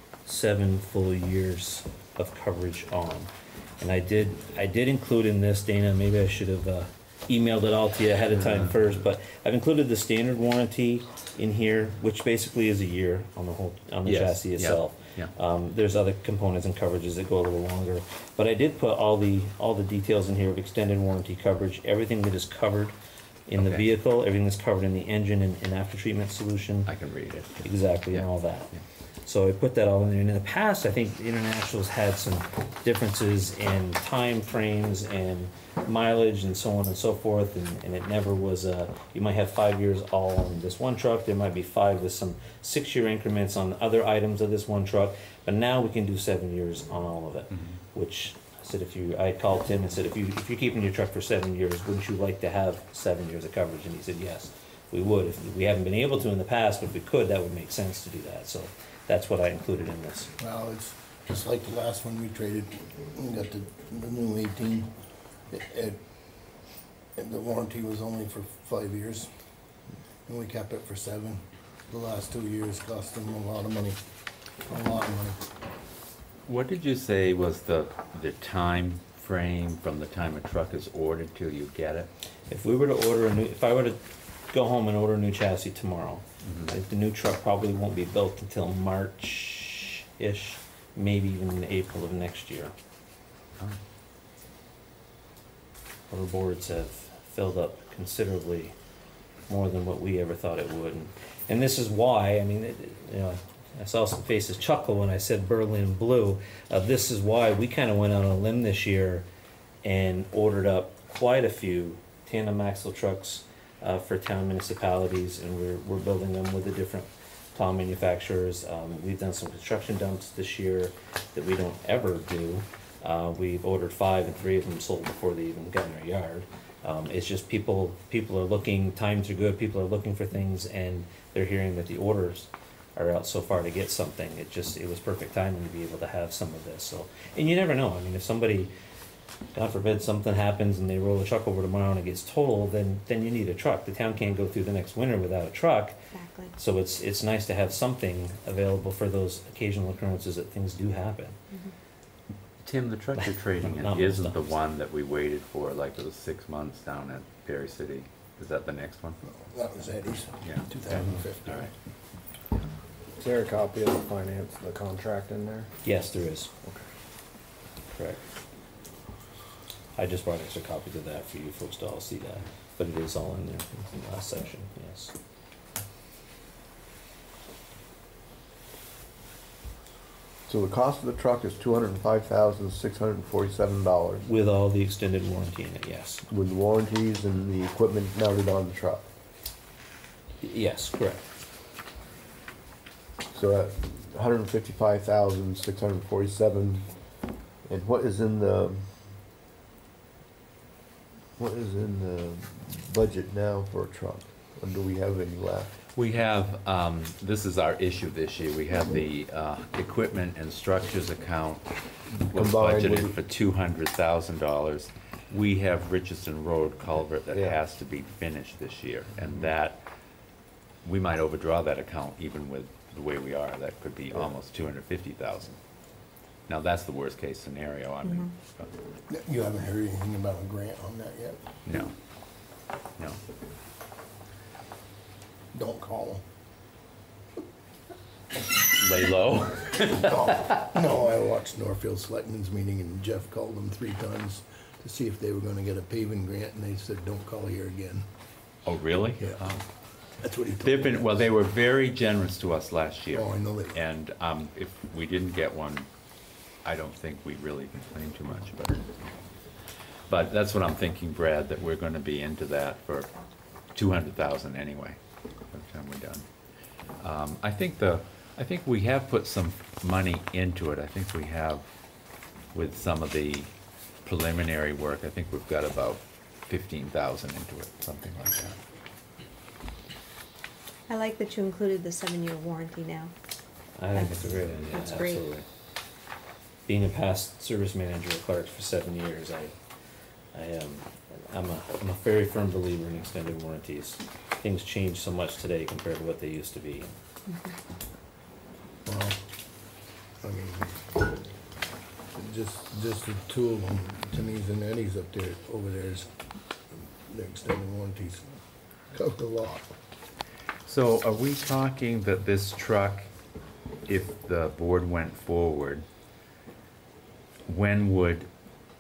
seven full years of coverage on. And I did, I did include in this, Dana, maybe I should have uh, emailed it all to you ahead of time first, but I've included the standard warranty in here, which basically is a year on the whole, on the Yes, chassis yeah, itself. Yeah. Um, there's other components and coverages that go a little longer, but I did put all the, all the details in here of extended warranty coverage, everything that is covered in the Okay. vehicle, everything that's covered in the engine and, and after treatment solution. I can read it. Exactly, and Yeah. all that. Yeah. So I put that all in there, and in the past, I think International's had some differences in time frames and mileage and so on and so forth, and, and it never was, uh, you might have five years all on this one truck, there might be five with some six-year increments on other items of this one truck, but now we can do seven years on all of it, which, I said, if you, I called Tim and said, if you, if you're keeping your truck for seven years, wouldn't you like to have seven years of coverage? And he said, yes, we would, if, we haven't been able to in the past, but if we could, that would make sense to do that, so that's what I included in this. Well, it's just like the last one we traded, we got the, the new eighteen. It, it, and the warranty was only for five years, and we kept it for seven. The last two years cost them a lot of money, a lot of money. What did you say was the, the time frame from the time a truck is ordered till you get it? If we were to order a new, if I were to go home and order a new chassis tomorrow, Mhm. The new truck probably won't be built until March-ish, maybe even in April of next year. Oh. Our boards have filled up considerably more than what we ever thought it would. And- And this is why, I mean, it- you know, I saw some faces chuckle when I said Berlin Blue. Uh, this is why we kind of went out on a limb this year and ordered up quite a few tandem axle trucks uh, for town municipalities, and we're, we're building them with the different plow manufacturers. Um, we've done some construction dumps this year that we don't ever do. Uh, we've ordered five, and three of them sold before they even got in our yard. Um, it's just people, people are looking, times are good, people are looking for things, and they're hearing that the orders are out so far to get something. It just, it was perfect timing to be able to have some of this, so. And you never know, I mean, if somebody, God forbid, something happens and they roll a truck over tomorrow and it gets totaled, then, then you need a truck. The town can't go through the next winter without a truck. Exactly. So it's, it's nice to have something available for those occasional occurrences that things do happen. Mm-hmm. Tim, the truck you're trading in isn't the one that we waited for, like it was six months down at Perry City. Is that the next one? That was Eddie's, Yeah. two thousand fifteen. All right. Is there a copy of the finance, the contract in there? Yes, there is, Okay. correct. I just brought extra copies of that for you folks to all see that, but it is all in there, in the last section, yes. So the cost of the truck is two hundred and five thousand, six hundred and forty-seven dollars With all the extended warranty in it, yes. with the warranties and the equipment mounted on the truck. Yes, correct. So at one hundred and fifty-five thousand, six hundred and forty-seven, and what is in the, what is in the budget now for a truck? Or do we have any left? We have, um, this is our issue this year, we have the, uh, equipment and structures account was Combined budgeted for two hundred thousand dollars. We have Richardson Road culvert that Yeah. has to be finished this year, and that, we might overdraw that account even with the way we are, that could be almost two hundred fifty thousand. Now, that's the worst case scenario, I mean, but, You haven't heard anything about a grant on that yet? no, no. Don't call them. Lay low. them. No, no, I watched Northfield Selectmen's meeting and Jeff called them three times to see if they were gonna get a paving grant and they said, don't call here again. Oh, really? Yeah. Oh. That's what he told me. They've been, well, they were very generous to us last year. Oh, I know they were. And, um, if we didn't get one, I don't think we really complained too much, but, but that's what I'm thinking, Brad, that we're gonna be into that for two hundred thousand anyway, by the time we're done. Um, I think the, I think we have put some money into it, I think we have, with some of the preliminary work, I think we've got about fifteen thousand into it, something like that. I like that you included the seven-year warranty now. I think it's a great idea, That's great. absolutely. Being a past service manager at Clark's for seven years, I, I am, I'm a, I'm a very firm believer in extended warranties. Things change so much today compared to what they used to be. Well, I mean, just, just the two of them, Timmy's and Eddie's up there, over there is, the extended warranties, covered a lot. So are we talking that this truck, if the board went forward, when would